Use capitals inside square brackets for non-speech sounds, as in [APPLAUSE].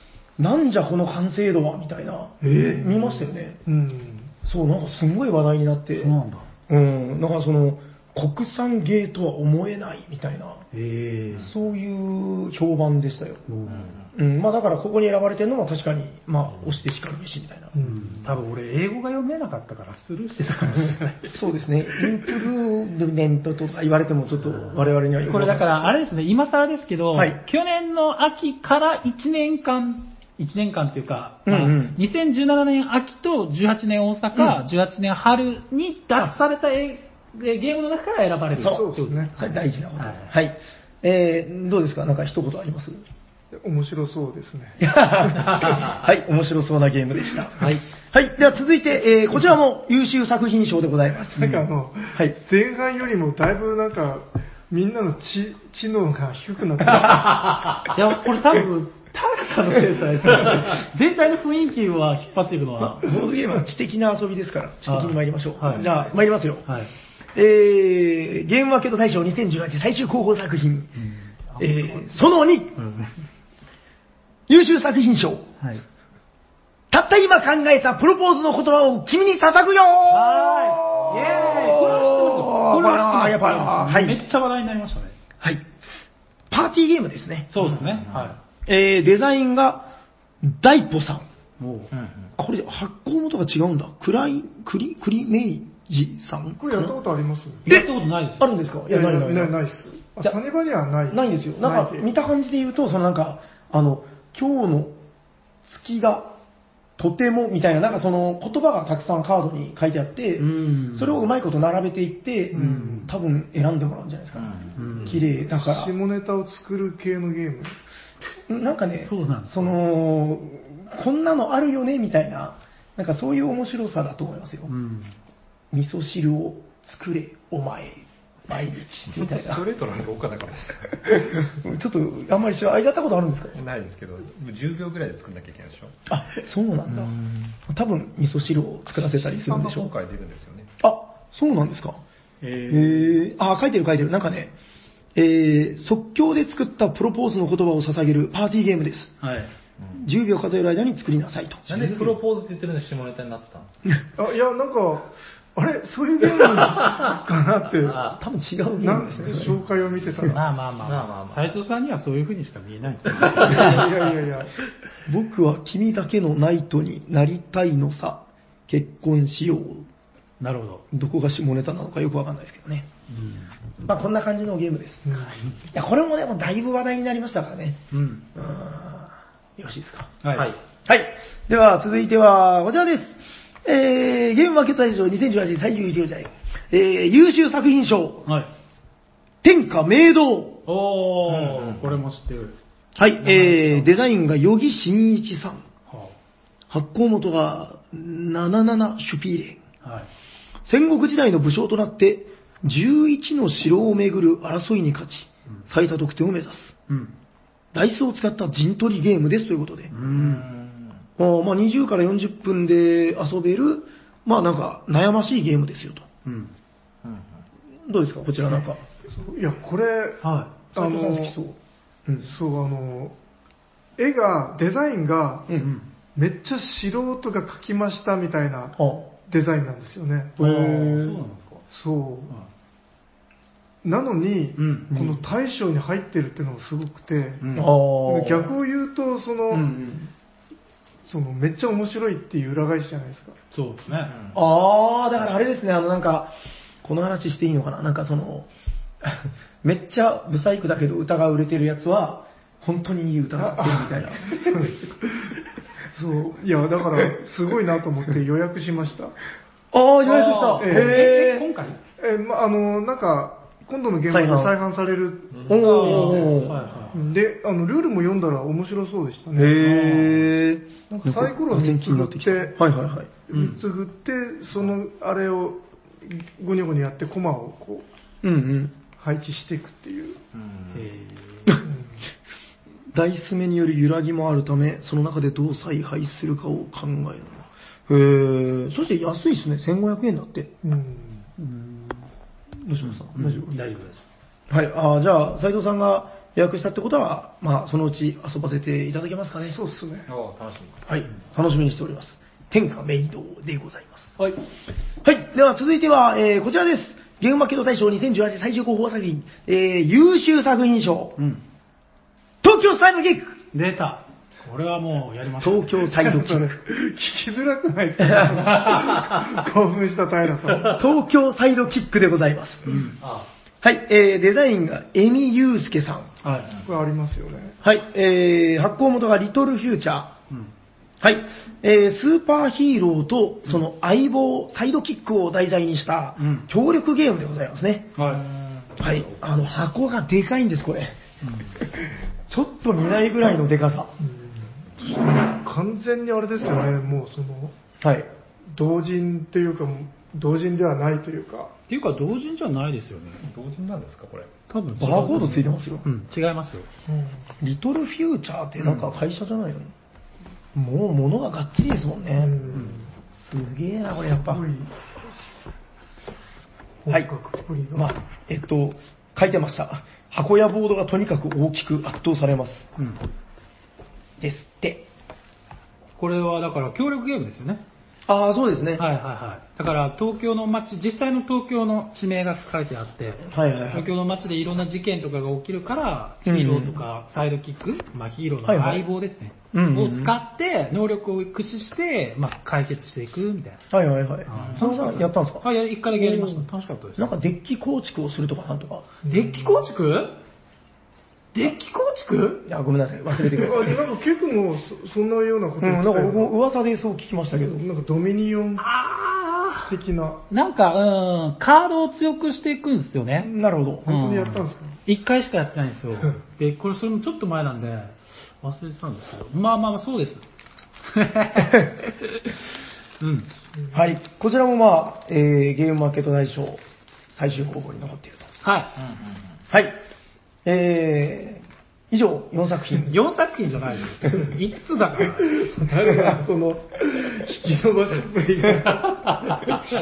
なんじゃこの完成度はみたいな、見ましたよね。うん。そう、なんかすんごい話題になって、そうなんだ。うん、なんかその、国産芸とは思えないみたいな、えそういう評判でしたよ。えうん、まあだからここに選ばれてるのは確かに、まあ、押して叱るべしみたいな。うん。多分俺、英語が読めなかったからスルーしてたかもしれない。そうですね、インプルーメントとか言われても、ちょっと我々にはよくこれだかわら、あれですね、今更ですけど、はい去年の秋から1年間、1年間というか、まあうんうん2017年秋と18年大阪、18年春に脱されたええゲームの中から選ばれる。そうですね。かんない、大事なこと。ははいい、えーどうですか、なんか一言あり [LAUGHS] ます面白そうですね。はい、面白そうなゲームでした。はい、はい、では続いて、えーこちらも優秀作品賞でございます。なんかあの、はい前半よりもだいぶなんか、みんなの知知能が低くな [LAUGHS] ってまいや、これ多分、タイさんのせいじゃないですか。 [LAUGHS] 全体の雰囲気は引っ張っていくのまは。あボードゲームは知的な遊びですから、知的に参りましょう。はいじゃあ、参りますよ。はい。えー、ゲームマーケット大賞2018最終候補作品、えー、その2、優秀作品賞、はい。たった今考えたプロポーズの言葉を君に叩くよはい。イェーイこれは知ってますよこれは知ってます。やっぱ、はい。めっちゃ話題になりましたね。はい。パーティーゲームですね。そうですね。はえー、デザインが、ダイポさん。い。もう。これ、発行元が違うんだ。クライ、クリ、クリメイジさんす。これやったことありますやったことないですあよ。るんですかいやいや、ないいないっす。あじゃサニバにはない。ないんですよ。なんか、い見た感じで言うと、そのなんか、あの、今日の月が、とても、みたいな、なんかその言葉がたくさんカードに書いてあって、うんそれをうまいこと並べていって、ん多分選んでもらうんじゃないですか。うん綺麗だから。下ネタを作る系のゲーム。なんかね、そうなんですよの、こんなのあるよね、みたいな、なんかそういう面白さだと思いますよ。うん。味噌汁を作れ、お前、毎 [LAUGHS] 日、みたいスな [LAUGHS] ト。レートなのが多かったかもしちょっと、あんまりしあ、やったことあるんですかれない。ないですけど、10秒ぐらいで作んなきゃいけないでしょ。あ、そうなんだ。多分、味噌汁を作らせたりするんでしょ今う。回出るんですよね。あ、そうなんですか。えーえー、あ、書いてる書いてる。なんかね、えー、即興で作ったプロポーズの言葉を捧げるパーティーゲームです。はい。 10秒数える間に作りなさいと。なんでプロポーズって言ってるのに下ネタになったんですかあ、いや、なんか、あれそういうゲームかなって、 [LAUGHS] な多分違うゲームですね。それ紹介を見てたら。 [LAUGHS] まあまあまあまあまあまあ斉藤さんにはそういう風にしか見えない。いやいやいや、僕は君だけのナイトになりたいのさ。結婚しよう。 [LAUGHS] なるほど。どこが下ネタなのかよくわかんないですけどね。うん。まあこんな感じのゲームです。いや、これもね、もうだいぶ話題になりましたからね。うん。うーんよろしいですか。はい。はい。はい。では、続いては、こちらです。えー、ゲームマーケット大賞2018最優秀時代、えー、優秀作品賞、はい。天下明堂。おー、これも知ってる。はい、えー、デザインが与木真一さん。発行元が77シュピーレン。はい。戦国時代の武将となって、11の城を巡る争いに勝ち、最多得点を目指す。うん。ダイスを使った陣取りゲームですということでう。ん。あーまあ、20から40分で遊べる、まあなんか悩ましいゲームですよと。うん。どうですかこちらなんか。そういや、これ、はあ斉藤さん好のき、そう。うん。そう、あの、絵が、デザインがう、い。うんん。。めっちゃ素人が描きましたみたいなあ、そデザインなんですよね。あーそうーなんですか。そはう。なのに、うんこの大賞に入ってるっていうのがすごくて、いうんあー逆を言うと、そうの、んうん。そのめっちゃ面白いっていう裏返しじゃないですか。 [LAUGHS] そうですね。ああ、だからあれですね、あのなんか、この話していいのかななんかその、 [LAUGHS] めっちゃブサイクだけど歌が売れてるやつは、本当にいい歌がってるみたいな。そう。いや、だから、すごいなと思って予約しました。ああ、予約したあ。ーえへ今え。回え、ま、あの、なんか、今度の現場で再販再販される。おはいー。はで、あの、ルールも読んだら面白そうでしたね。へえ。なんかサイコロ全3金になってつ振き。ったてはい、はいはい。 3つ振って、その、あれを、ゴニョゴニョやって、コマをこう、うんうん。配置していくっていう。い。えダイス目による揺らぎもあるため、その中でどう采配するかを考える。へえ。そして安いですね。1500円だって。うん。どうしました、ー大丈夫大丈夫です。はい。あーじゃあ、斉藤さんが予約したってことは、まあ、そのうち遊ばせていただけますかね。そうっすね。お楽しみ。はい。楽しみにしております。天下明堂でございます。はい。はい。では続いては、えーこちらです。ゲームマーケット大賞2018最終候補作品、えー、優秀作品賞、うん。東京スタイルキック出た。これはもうやりましょう。東京サイドキック。聞きづらくないですか興奮した平さん。 [LAUGHS] 東京サイドキックでございます。あはい、えー、デザインがエミユースケさん。はい。これありますよね。はい、えー、発行元がリトルフューチャー。うん。はい、えー、スーパーヒーローとその相棒、サイドキックを題材にしたうん協力ゲームでございますね。はい。はい、あの箱がでかいんです、これ。 [LAUGHS] ちょっと見ないぐらいのでかさ。完全にあれですよね、もうその、はい。同人っていうか、同人ではないというか、っていうか、同人じゃないですよね。同人なんですか、これ。多分違うバーコードついてますよ。うん、違いますよ。リトルフューチャーってなんか会社じゃないの、もう物ががっちりですもんね。すげえな、これやっぱ。はい。まあ、えっと、書いてました。箱やボードがとにかく大きく圧倒されます。うん。ですって。これはだから協力ゲームですよね。ああ、そうですね。はいはいはい。だから東京の街、実際の東京の地名が書いてあって、はいはいはい東京の街でいろんな事件とかが起きるから、うヒんうんーローとかサイドキック、まあヒーローのはいはい相棒ですね。うんうんうんを使って、能力を駆使して、まあ解決していくみたいな。はいはいはいあ。ーそのさんやったんですかはい、や一回だけやりましうた。ん楽しかったです。なんかデッキ構築をするとかなんとか。デッキ構築デッキ構築いや、ごめんなさい。忘れてくだあさい。なんか結構もうそ、そんなようなこうとん、な言っんてかたよ僕も噂でそう聞きましたけど。なんかドミニオンあ的な、あなんか、うん、カードを強くしていくんですよね。なるほど。本当にやったんですか一回しかやってないんですよ。で、これ、それもちょっと前なんで、忘れてたんですよ。まあまあまあ、そうです。 [LAUGHS] うん。はい。こちらもまあ、えー、ゲームマーケット大賞、最終候補に残っていると。ははい。えー、以上、4作い。 [LAUGHS] 品。 4作品じゃない [LAUGHS] です。5つだから。誰がその、引き伸ばしっぷりが。